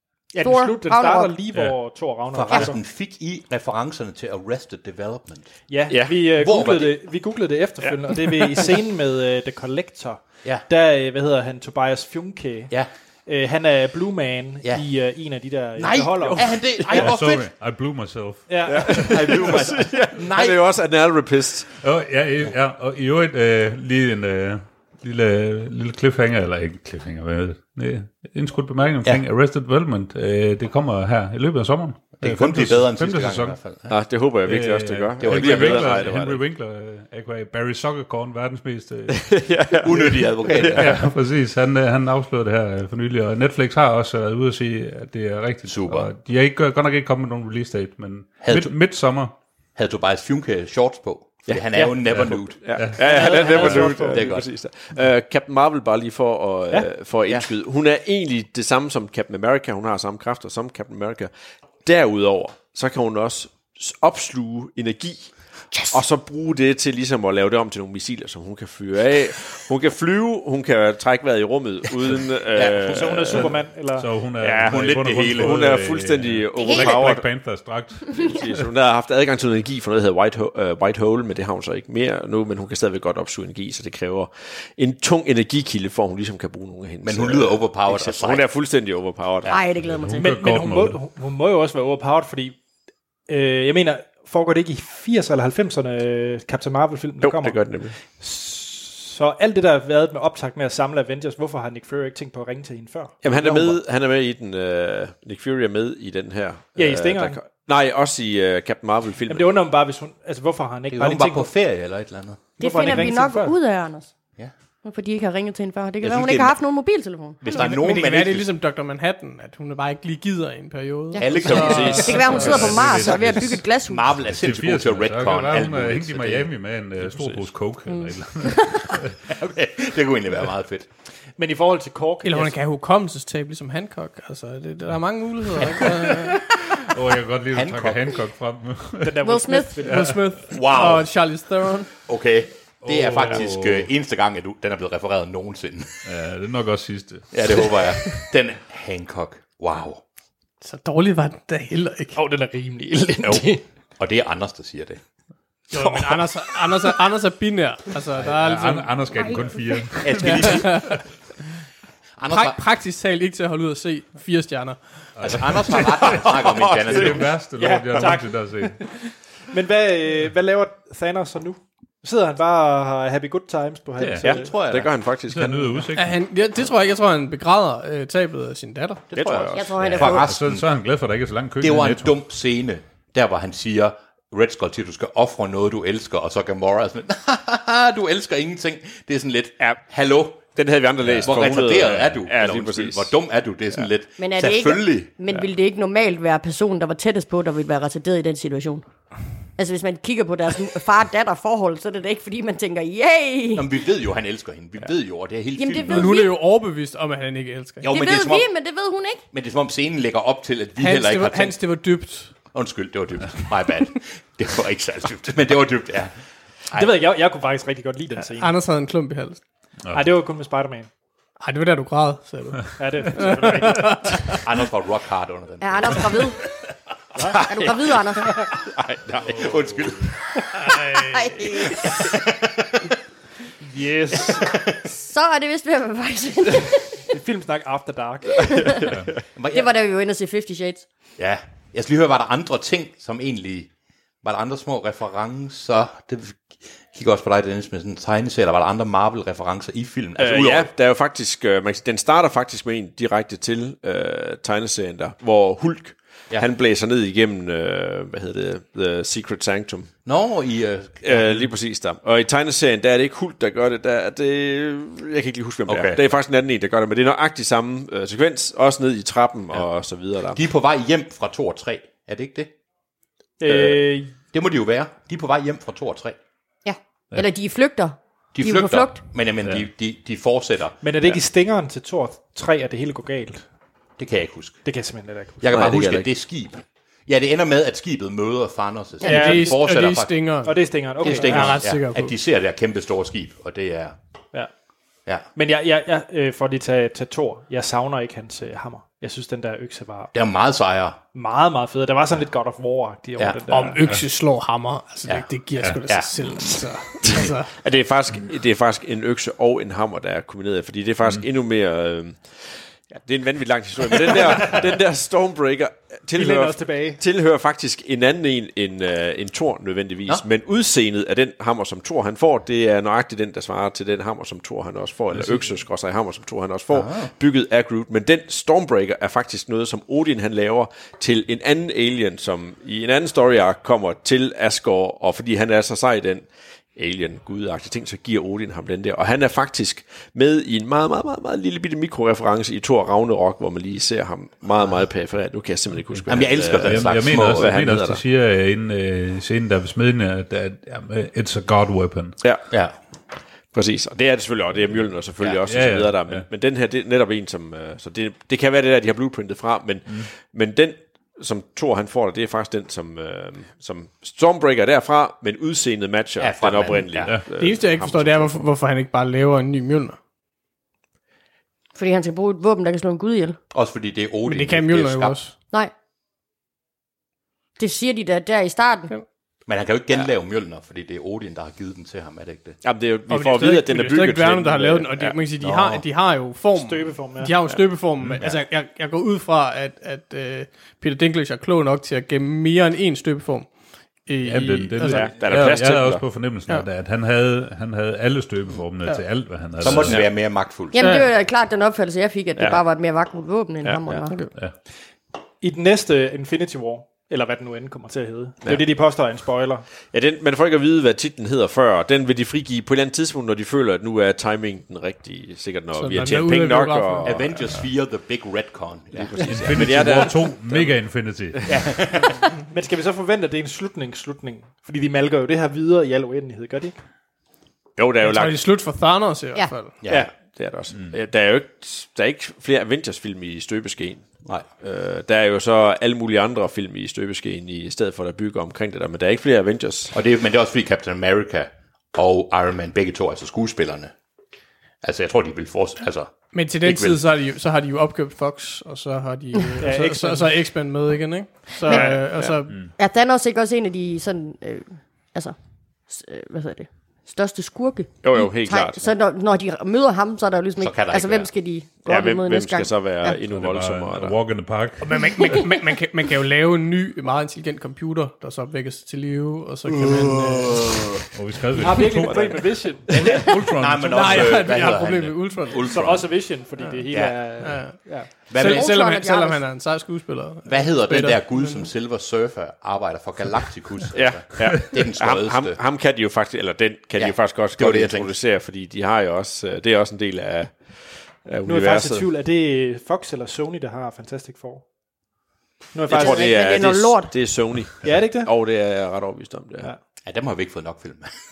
ja den, Thor slut, den Ragnarok. starter lige, hvor ja. Thor Ragnarok er. Altså- Forresten, fik I referencerne til Arrested Development? Ja, ja. Ja. Vi, uh, Hvor var googlede det? det? vi googlede det efterfølgende, ja. og det er ved i scenen med uh, The Collector. Ja. Der, uh, hvad hedder han, Tobias Fjunke. Ja. Uh, han er Blue Man Ja. ja. i uh, en af de der øh, Nej, der holder. er han det? Ej, Ja, hvor sorry, fedt! I blew myself. Ja. Ja. Nej, Han er jo også anal rapist. Og, ja, i- ja, og i øvrigt øh, lige en øh, lille, lille cliffhanger, eller ikke cliffhanger, hvad hedder det? Nej, indskudt bemærkning omkring ja. Arrested Development. Øh, det kommer her i løbet af sommeren. det kan kun blive bedre end sidste gang i sæson. hvert fald. Nå, det håber jeg virkelig også, Øh, det gør. det var Jeg bliver Henry bedre. Nej, Winkler, det var det Henry ikke. Winkler, øh, aka Barry Soccercorn, verdens mest... Øh, Unødig advokat. ja. ja, præcis. Han, øh, han afslørede det her øh, for nylig, og Netflix har også været ude og sige, at det er rigtigt. Super. Og de har ikke, godt nok ikke kommet med nogen release date, men Havde midt, du- midsommer. Havde Tobias Fjunke shorts på? Ja. Han er jo never nude. Ja, ja, han er never havde nude. også Ja, det er lige godt. præcis der. Øh, Captain Marvel, bare lige for at, ja. for at indskyde. Hun er egentlig det samme som Captain America. Hun har samme kræfter som Captain America. Derudover, så kan hun også s- opsluge energi. Yes. Og så bruge det til ligesom at lave det om til nogle missiler, som hun kan fyre af. Hun kan flyve, hun kan trække vejret i rummet uden... Øh, Så hun er Superman, eller... Så hun er, Ja, hun er i lidt bund og det grund hele. fået, hun er øh, fuldstændig Black, overpowered. Black Panthers dragt. Præcis. Hun har haft adgang til noget energi fra noget, der hedder White, Ho- uh, White Hole, men det har hun så ikke mere nu, men hun kan stadigvæk godt opsuge energi, så det kræver en tung energikilde, for at hun ligesom kan bruge nogle af hendes. Men hun lyder øh, overpowered og eksempler. sej. Hun er fuldstændig overpowered. Ja. Nej, det glæder mig til. Men, Hun gør men godt hun, mod må, det. hun- hun må jo også være overpowered, fordi... Øh, jeg mener, foregår det ikke i 80'erne eller 90'erne, øh, Captain Marvel-filmen, der Jo, kommer? det gør det nemlig. Så alt det, der har været med optakt med at samle Avengers, hvorfor har Nick Fury ikke tænkt på at ringe til hende før? Jamen, han er med, han er med i den, uh, Nick Fury er med i den her. Ja, i øh, Stingeren. der- Nej, også i uh, Captain Marvel-filmen. Jamen, det undrer mig bare, hvis hun... Altså, hvorfor har han ikke Det bare var, lige hun var tænkt på på... ferie eller et eller andet. Det Hvorfor har finder han vi ikke nok ringet til ud af, Anders. Ja. Hvorfor de ikke har ringet til hende før. Det kan Jeg være, synes, hun det er ikke har en- haft nogen mobiltelefon. Hvis der er Men nogen, det man kan være, det ikke... er ligesom Dr. Manhattan, at hun bare ikke lige gider i en periode. Ja. Alle kan jo ses. Det kan være, hun sidder på Øh, Mars det- og er ved at bygge et glashus. Marvel er Det er sindssygt god til 80'erne, så kan retcon. det være, alt hun er muligt, hængt i så det- Miami med en øh, stor pose coke eller et eller andet. Okay, det kunne egentlig være meget fedt. Men i forhold til Kork... Eller hun altså, kan have hukommelsestab, ligesom Hancock. Altså, det, der er mange muligheder. ikke? Åh, oh, jeg kan godt lide, at du trækker Hancock. Hancock frem. den der Will Smith. film. Will Smith Wow. og Charlize Theron. Okay, det er Åh. faktisk øh, eneste gang, at du, den er blevet refereret nogensinde. ja, det er nok også sidste. ja, det håber jeg. Den Hancock. Wow. Så dårlig var den da heller ikke. Åh, oh, den er rimelig No. elendig. Og det er Anders, der siger det. Jo, men Anders, Anders, er, Anders er binær. Altså, der er Ja, ligesom An- Anders gav den kun fire. Jeg skal lige sige. Anders pra- har, praktisk talt ikke til at holde ud og se fire stjerner. altså, Anders har ret, når han snakker om Indiana Det er det Jones. værste lort, jeg tak. nogensinde har set. Men hvad, øh, hvad laver Thanos så nu? Sidder han bare og har happy good times på hans... Ja, øh, det tror jeg det da. gør han faktisk. Så han Han, nyder Er udsigten. han, ja, det tror jeg ikke. Jeg tror, han begræder øh, tabet af sin datter. Det tror jeg også. Jeg tror, han er For på. Så, resten, så er han glad for, at der ikke er så lang kø. det nede i var en Netto. dum scene, der hvor han siger, Red Skull til, du skal ofre noget, du elsker, og så Gamora er sådan, "Haha, du elsker ingenting. Det er sådan lidt, Ja. hallo, den havde vi andre læst. hvor for 100, retarderet er du? Ja, Eller lige undskyld, præcis. Hvor dum er du? Det er sådan lidt, Men, er det selvfølgelig. ikke, men ville det ikke normalt være personen, der var tættest på, der ville være retarderet i den situation? Altså, hvis man kigger på deres far-datter-forhold, så er det da ikke, fordi man tænker, yay! Nå, men vi ved jo, han elsker hende. Vi ved jo, og det er helt Jamen, det filmen. Men hun er jo overbevist om, at han ikke elsker Jo, hende. Det men det, er, ved som om, vi, men det ved hun ikke. men det er som om scenen lægger op til, at vi Hans, heller det ikke har var, tænkt... Hans, det var dybt. Undskyld, det var dybt. My bad. Det var ikke særlig dybt, men det var dybt, ja. Det ved jeg, ikke, jeg, jeg kunne faktisk rigtig godt lide den scene. Anders havde en klump i halsen. Nej, det var kun med Spider-Man. Ej, det var der, du græd, sagde du. Ja, det, så er det rigtigt. Anders var rock hard under den. Er Anders gravid? er du gravid, Anders? Nej, nej, undskyld. Nej. Yes. Så er det vist ved at være faktisk. Filmsnak After Dark. Det var da vi var inde og se 50 Shades. Ja, jeg skal lige høre, var der andre ting, som egentlig... Var der andre små referencer? Det kigger også på dig, Dennis, med sådan en tegneserie, eller var der andre Marvel-referencer i filmen? Altså, Øh, udover, ja, der er jo faktisk, øh, man kan sige, den starter faktisk med en direkte til øh, tegneserien der, hvor Hulk, Ja. ja. han blæser ned igennem, øh, hvad hedder det, The Secret Sanctum. Nå, i... Øh, Øh, lige præcis der. Og i tegneserien, der er det ikke Hulk, der gør det. Der er det jeg kan ikke lige huske, hvem okay. det Okay. er. Det er faktisk en anden en, der gør det, men det er nøjagtig samme øh, sekvens, også ned i trappen ja. og så videre der. de er på vej hjem fra 2 og 3. Er det ikke det? øh, Det må de jo være. De er på vej hjem fra 2 og 3. Ja. Eller de flygter. De, er de jo flygter, på flugt. men jamen, de, de, de fortsætter. Men er det ikke i stingeren til Thor 3, at det hele går galt? Det kan jeg ikke huske. Det kan jeg simpelthen heller ikke huske. Jeg kan Nej, bare det kan huske, jeg at det er skib. Ja, det ender med, at skibet møder Thanos. Ja, Ja, de det er, og fortsætter det faktisk. stinger. Og det er stingeren. Okay. Det er stinger, Jeg er ret sikker ja, på. at de ser det her kæmpe store skib, og det er... Ja. Ja, Men jeg, jeg, jeg øh, for lige tage, tage Thor, jeg savner ikke hans øh, hammer. Jeg synes, den der økse var det er meget sejere. meget, meget fed. Der var sådan lidt God of War-agtig over Ja. den der. Om økse slår hammer, altså Ja. det, det giver sgu da Ja. sig selv. Altså, altså, Ja, det, er faktisk, det er faktisk en økse og en hammer, der er kombineret, fordi det er faktisk mm. endnu mere... Øh, ja, det er en vanvittig lang historie, men den der, den der Stormbreaker læner tilhører, os tilbage. tilhører faktisk en anden en end, øh, end Thor nødvendigvis, Nå. men udseendet af den hammer, som Thor han får, det er nøjagtigt den, der svarer til den hammer, som Thor han også får, eller økse sig hammer, som Thor han også får, Ah. Aha. bygget af Groot, men den Stormbreaker er faktisk noget, som Odin han laver til en anden alien, som i en anden story arc kommer til Asgård, og fordi han er så sej i den, alien gudagtige ting, så giver Odin ham den der. Og han er faktisk med i en meget, meget, meget, meget lille bitte mikroreference i Thor Ragnarok, hvor man lige ser ham meget, meget perifært. Nu kan jeg simpelthen ikke huske, hvad Jamen, jeg han- elsker øh, den Jeg, jeg slags mener små... også, hvad jeg han mener også, hedder de siger øh, inden øh, scenen, der er ved smeden, at, at, at it's a god weapon. Ja, Ja, præcis. Og det er det selvfølgelig, og det er Mjølner selvfølgelig Ja. ja. også, Ja, ja, ja, ja, videre der. Men, ja. ja. men den her, det er netop en, som... Øh, så det, det kan være det der, de har blueprintet fra, men, mm. men den, som Thor han får der, det er faktisk den, som, øh, som Stormbreaker er derfra, men udseendet matcher Ja, ja, fra den den anden. oprindelige. Ja. øh, det eneste, jeg ikke ham, forstår, som det er, Thor hvorfor, hvorfor han ikke bare laver en ny Mjølner. Fordi han skal bruge et våben, der kan slå en gud ihjel. også fordi det er Odin. Men det kan er Mjølner jo skabt. også. Nej. Det siger de da der i starten. Men han kan jo ikke genlave ja. Mjølner, fordi det er Odin, der har givet den til ham, er det ikke det? Jamen, det er, jo- vi Og får at vide, at den er Det er bygget stadig Dværgene, der har en, lavet øh, den, og de, ja. man kan sige, de, Nå. har, de har jo formen. Støbeform, ja. Mm. De har jo støbeformen. men Altså, jeg, jeg går ud fra, at, at uh, Peter Dinklage er klog nok til at gemme mere end én støbeform. I, Jamen, den, den, altså, altså, ja. der er der plads jeg, til jeg er den, også der. på fornemmelsen af, Ja. det, at han havde, han havde alle støbeformene ja. til alt, hvad han havde. Så må lavet. den være mere magtfuld. Jamen, det var da klart den opfattelse, jeg fik, at det ja. bare var et mere vagt våben, end ja, hammeren ja. var. Okay. I den næste øh, Infinity War, eller hvad den nu end kommer til at hedde. Ja. Det er jo det, de påstår er en spoiler. Ja, den, man får ikke at vide, hvad titlen hedder før. og Den vil de frigive på et eller andet tidspunkt, når de føler, at nu er timingen den rigtige. Sikkert, når Så vi har man er tjent ude penge af nok. biografen. Og, Avengers 4, The Big Redcon. Ja. Infinity Ja, men jeg er War der- 2, Mega Infinity. Men skal vi så forvente, at det er en slutning, slutning? Fordi de malker jo det her videre i al uendelighed, gør de ikke? jo, der er jo Jeg tror, det er langt. slut for Thanos i Ja. hvert fald. Ja. ja. Det er der også. Mm. Der er jo ikke, der er ikke flere Avengers-film i støbeskeen. Nej. Øh, der er jo så alle mulige andre film i støbeskeen, i stedet for at bygge omkring det der. Men der er ikke flere Avengers. Og det, men det er også fordi Captain America og Iron Man, begge to, altså skuespillerne. Altså, jeg tror, de vil fortsætte. Altså, Men til den Ikke tid, vel. så har, de, jo- så har de jo opkøbt Fox, og så har de ja, så, X-Men. så, så er X-Men med igen, ikke? Så, øh, og så, Er Thanos ikke også en af de sådan, øh, altså, s- øh, hvad hedder det, største skurke? Jo, jo, helt klart. Så når, når de møder ham, så er der jo ligesom Så ikke, kan der altså ikke hvem være. skal de gå Ja, op imod hvem, hvem næste skal gang? så være ja. endnu voldsommere? Voldsommere. Der? Walk in the park. Men man, man, man, man, kan, man kan jo lave en ny, meget intelligent computer, der så vækkes til live, og så kan man... Øh, Og vi skrev det. Har virkelig et problem med Vision, Ultron. Nej, men nej, også, øh, jeg, hvad jeg har hedder et problem med han? Ultron. som Ultron. også er Vision, fordi det hele Ja. er... Ja. Ja. Hvad, Selv, med, Ultron selvom, er han, de selvom andre. han er en sej skuespiller. hvad hedder den Spætter. der gud, som Silver Surfer arbejder for Galacticus? Ja, Altså, ja. det er den ham, skødeste. ham, ham kan de jo faktisk, eller den kan ja, de Ja, jo faktisk også det var godt det, jeg tænkte. introducere, fordi de har jo også, øh, det er også en del af, af Nu er jeg faktisk i universet. tvivl, er det Fox eller Sony, der har Fantastic Four? Nu er jeg Jeg faktisk... tror, det er, Men det er noget lort. det er Sony. Ja, er det ikke det? Og det er jeg ret overbevist om, det er. Ja. Ja. Ja, dem har vi ikke fået nok film.